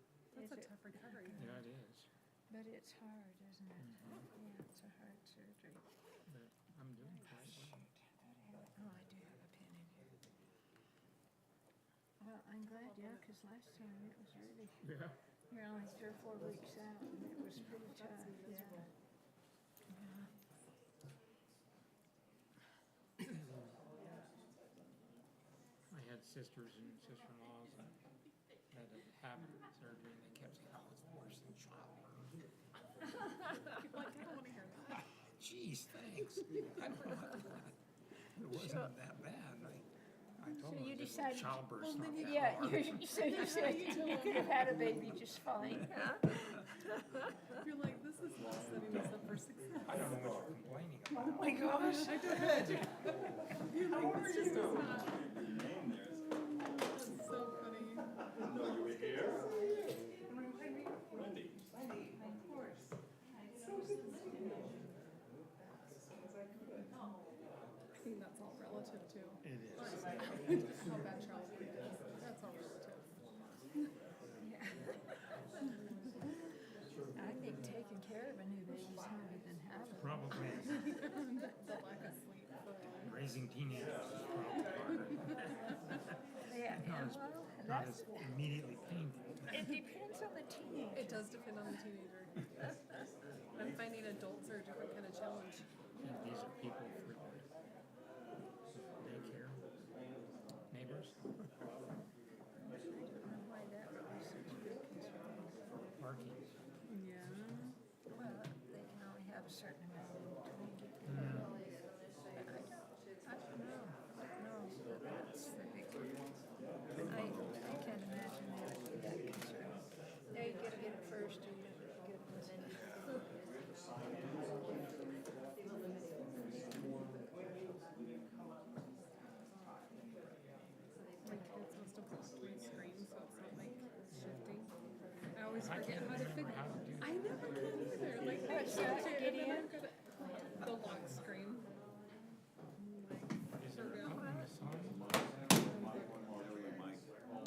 Is That's a it- tough recovery. Yeah, it is. But it's hard, isn't it? Mhm. Yeah, it's a hard surgery. But I'm doing Oh, quite shoot. well. I thought I had it. Oh, I do have a pen in here. Well, I'm glad, yeah, because last time it was really, Yeah. you're only three or four weeks out, and it was pretty tough, yeah. I had sisters and sister-in-laws that had to have surgery, and they kept saying, "Oh, it's worse than childbirth." Like, I don't want to hear that. Geez, thanks. I don't know. It wasn't that bad. I, I told So them you I said, "Well, decided- childbirth's not that Yeah, hard." you, so you said you could have had a baby just fine, huh? You're like, this is not setting us up for success. I don't know what you're complaining about. Oh my gosh. How are you? Your name there is. That's so funny. No, you were here? Wendy. I think that's all relative too. It is. How bad Charles is. That's all relative. I think taking care of a new baby is harder than having. one. Probably The lack of sleep. the- raising teenagers is probably harder. Yeah, Not as, yeah, well, not that's, as immediately painful. it depends on the teenager. It does depend on the teenager. I'm finding adults are a different kind of challenge. And these are people frequently. Daycare, neighbors, I don't know why that would be such a big concern. parking. Yeah. Well, they can only have a certain amount of time to get their ability. But I don't, I don't know, I don't know, but that's the big one. I, I can't imagine they would be that concerned. They gotta get it first, or you gotta get it with My kids must have blocked my screen, so it's not like shifting. I always forget how to remember how to do figure. I never can either. Like I What's that? shift it Get and then in? I've got to- the lock screen. Is there out in the sun?